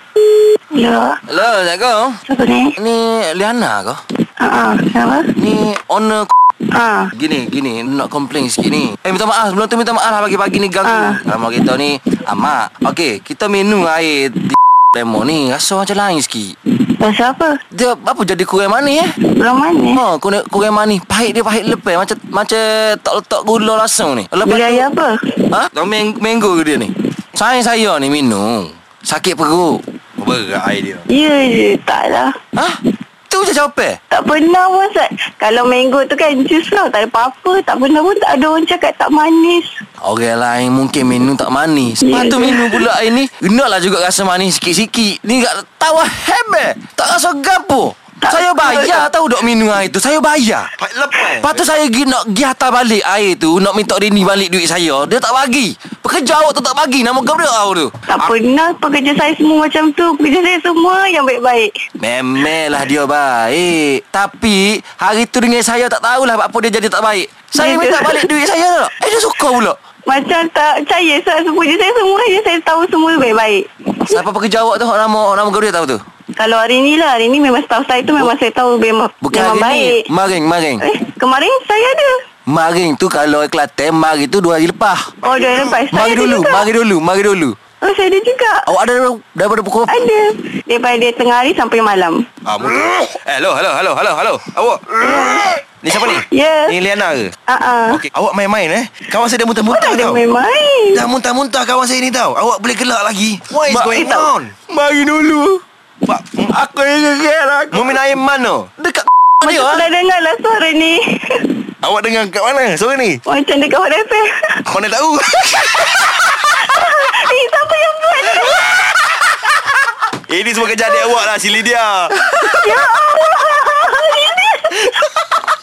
Ya. Hello, Assalamualaikum. Siapa ni? Ni Liana ke? Ah, ah, kenapa? Ni owner k- Ah. Gini, gini Nak komplain sikit ni Eh, minta maaf Sebelum tu minta maaf lah Pagi-pagi ni ganggu Ah. Lama kita ni Amak Okey, kita minum air di Lemon ni Rasa macam lain sikit Pasal apa? Dia apa jadi kurang manis eh Belum manis. Ha, kurang, kurang manis Pahit dia pahit lepas Macam macam tak letak gula langsung ni Lepas Beli air apa? Ha? Tahu mang- mango ke dia ni? Saya saya ni minum. Sakit perut. Berat air dia. Ya, je. tak lah. Ha? Tu je eh? jawapan. Tak pernah pun Zat. Kalau mango tu kan jus lah. Tak ada apa-apa. Tak pernah pun tak ada orang cakap tak manis. Orang lain mungkin minum tak manis. Ya. Lepas tu minum pula air ni. Enaklah juga rasa manis sikit-sikit. Ni tak tahu hebel. Tak rasa gapo. Tak- Saya bayar tahu dok minum air tu. Saya bayar. Pak lepas. Lepas tu saya pergi nak pergi hantar balik air tu Nak minta Rini balik duit saya Dia tak bagi Pekerja awak tu tak bagi Nama gerak awak tu Tak pernah pekerja saya semua macam tu. Pekerja saya semua yang baik-baik. Memelah dia baik Tapi Hari tu dengan saya tak tahulah Apa dia jadi tak baik Ya, Saya minta ke? balik duit saya tak Eh dia suka pula Macam tak percaya Zat. Pekerja saya semua je saya tahu semua baik-baik. Siapa pekerja awak tu Hak Nama hak nama kau dia tahu tu Kalau hari ni lah. Hari ni memang staff saya tu memang saya tahu memang, Bukan memang hari baik. ni Maring Maring Eh, kemarin saya ada. Maring tu kalau Kelantan Maring tu dua hari lepas Oh, dah lepas. Saya Mari ada dulu juga. Mari dulu Mari dulu Oh, saya ada juga. Awak ada daripada pukul berapa? Ada. Daripada tengah hari sampai malam. Ah, mungkin. Eh, hello, hello, hello, hello, hello. Awak. Ni siapa ni? Ya. Ni Liana ke? Ah, Oh, ah. Okey, awak main-main eh. Kawan saya dah muntah-muntah Dia tau. main-main. Dah muntah-muntah kawan saya ni tau. Awak boleh gelak lagi. What is Mak- going Eh, tak. on? Mari dulu Hmm, Pak, Aku ingat aku Mumin air mana? Dekat Macam tu dia ah. dah dengar lah suara ni. Awak dengar kat mana sore ni? Macam dekat Hot FM. Kau nak tahu? Eh, siapa yang buat ni? Ini semua kerja adik awak lah, si Lydia. Ya Allah. Ini.